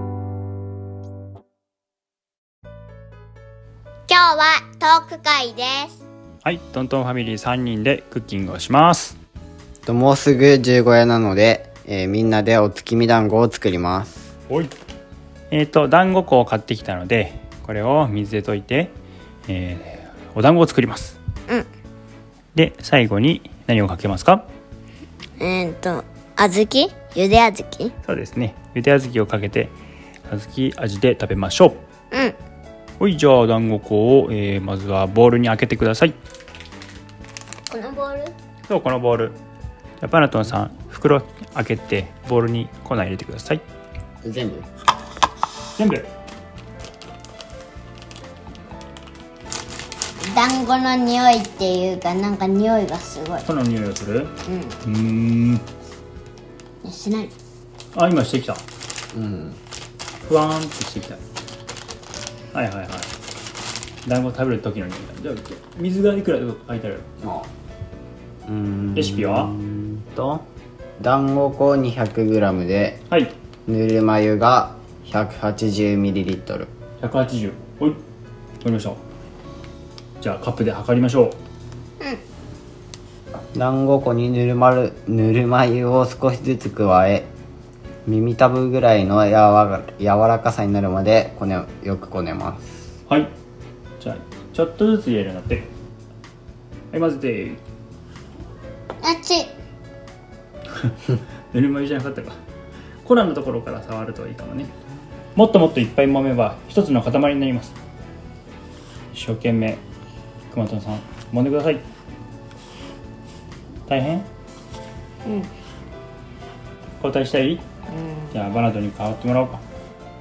今日はトーク会です。はい、トントンファミリー3人でクッキングをします。ともうすぐ15夜なので、えーみんなでお月見団子を作りますおい。えっ、と、団子粉を買ってきたので、これを水で溶いて、えーお団子を作ります。うん。で、最後に何をかけますかえっと、あずきゆであずきそうですね。ゆで小豆をかけて、小豆味で食べましょうん。う。はい、じゃあ団子粉を、えーまずはボウルに開けてください。このボールそう、このボウル。じゃあパナトンさん、袋開けて、ボウルに粉入れてください。全部全部。団子の匂いっていうか、なんか匂いがすごい。粉の匂いがするうん。うん。しない。あ、今してきた。うんふわーんってしてきたはいはいはい団子食べる時の匂いだじゃあ水がいくらとか書いてあるまあうーんレシピはと団子粉 200g ではいぬるま湯が 180ml 180はいわかりましたじゃあカップで測りましょ団子粉にぬるまるぬるま湯を少しずつ加え耳たぶぐらいのやわ柔らかさになるまでこねよくこねますうはいじゃあちょっとずつ入れるようになってはい混ぜてあっち。ぬるま湯じゃなかったかコラのところから触るといいかもねもっともっといっぱい揉めば一つの塊になります一生懸命熊本さん揉んでください大変うん交代したい、じゃあバナドに代わってもらおうか